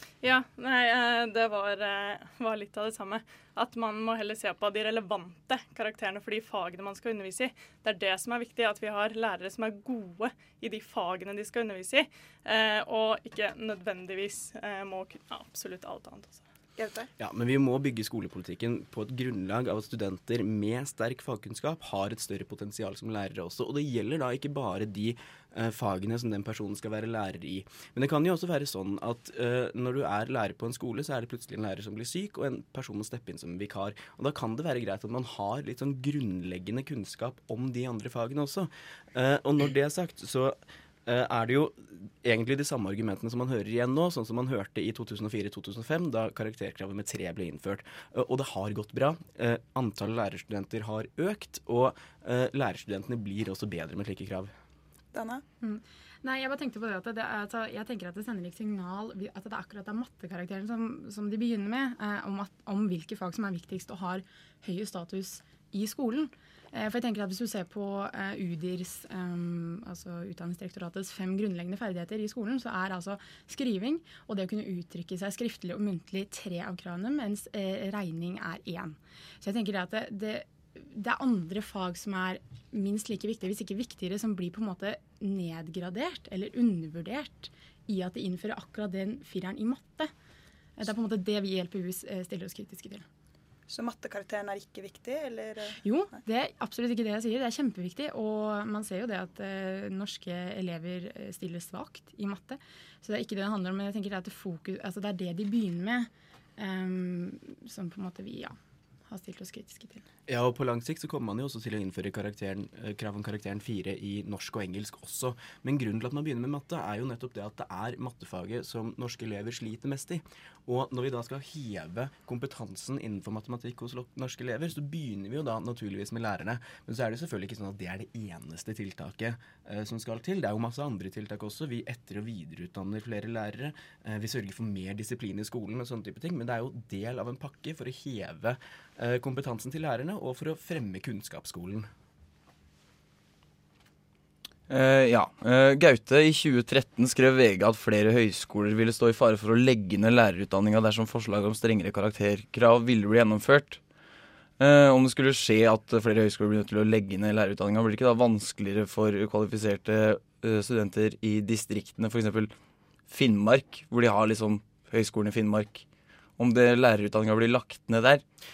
Ja, nei, eh, det var, eh, var litt av det samme. At man må heller se på de relevante karakterene for de fagene man skal undervise i. Det er det som er viktig, at vi har lærere som er gode i de fagene de skal undervise i, eh, og ikke nødvendigvis må kunne absolutt alt annet også. Ja, men vi må bygge skolepolitikken på et grunnlag av at studenter med sterk fagkunnskap har et større potensial som lærere også. Og det gjelder da ikke bare de uh, fagene som den personen skal være lærer i. Men det kan jo også være sånn at uh, når du er lærer på en skole, så er det plutselig en lærer som blir syk, og en person må steppe inn som vikar. Og da kan det være greit at man har litt sånn grunnleggende kunnskap om de andre fagene også. Uh, og når det er sagt, så er det jo egentlig de samme argumentene som man hører igjen nå, sånn som man hørte i 2004-2005, da karakterkravet med tre ble innført. Eh, og det har gått bra. Eh, antallet lærerstudenter har økt, og lærerstudentene blir også bedre med slike krav. Dana? Mm. Nei, jeg bare tenkte på det at det, altså, jeg tenker at det sender et signal at det er akkurat er mattekarakteren som, som, de begynner med, eh, om, at, om, hvilke fag som er viktigst og har høy status i skolen. Eh, for jeg tenker at Hvis du ser på uh, UDIRs, um, altså Utdanningsdirektoratets fem grunnleggende ferdigheter i skolen, så er altså skriving og det å kunne uttrykke seg skriftlig og muntlig tre av kravene, mens uh, regning er én. Så jeg tenker at det, det, det, er andre fag som er minst like viktige, hvis ikke viktigere, som blir på en måte nedgradert eller undervurdert i at de innfører akkurat den fireren i matte. Det er på en måte det vi i LPU stiller oss kritiske til. Så mattekarakteren er ikke viktig, eller? Jo, det er absolutt ikke det jeg sier. Det er kjempeviktig. Og man ser jo det at eh, norske elever eh, stiller svakt i matte. Så det er ikke det det handler om. Men jeg tenker det er, fokus, altså det, er det de begynner med, um, som på en måte vi ja, har stilt oss kritiske til. Ja, og på lang sikt så kommer man jo også til å innføre eh, krav om karakteren 4 i norsk og engelsk også. Men grunnen til at man begynner med matte, er jo nettopp det at det er mattefaget som norske elever sliter mest i. Og når vi da skal heve kompetansen innenfor matematikk hos norske elever, så begynner vi jo da naturligvis med lærerne. Men så er det selvfølgelig ikke sånn at det er det eneste tiltaket eh, som skal til. Det er jo masse andre tiltak også. Vi etter- og videreutdanner flere lærere. Eh, vi sørger for mer disiplin i skolen og sånne type ting. Men det er jo del av en pakke for å heve eh, kompetansen til lærerne og for å fremme kunnskapsskolen. Uh, ja. Uh, Gaute, i 2013 skrev VG at flere høyskoler ville stå i fare for å legge ned lærerutdanninga dersom forslaget om strengere karakterkrav ville bli gjennomført. Uh, om det skulle skje at flere høyskoler blir nødt til å legge ned lærerutdanninga, blir det ikke da vanskeligere for kvalifiserte studenter i distriktene, f.eks. Finnmark, hvor de har liksom høyskolen i Finnmark, om det lærerutdanninga blir lagt ned der?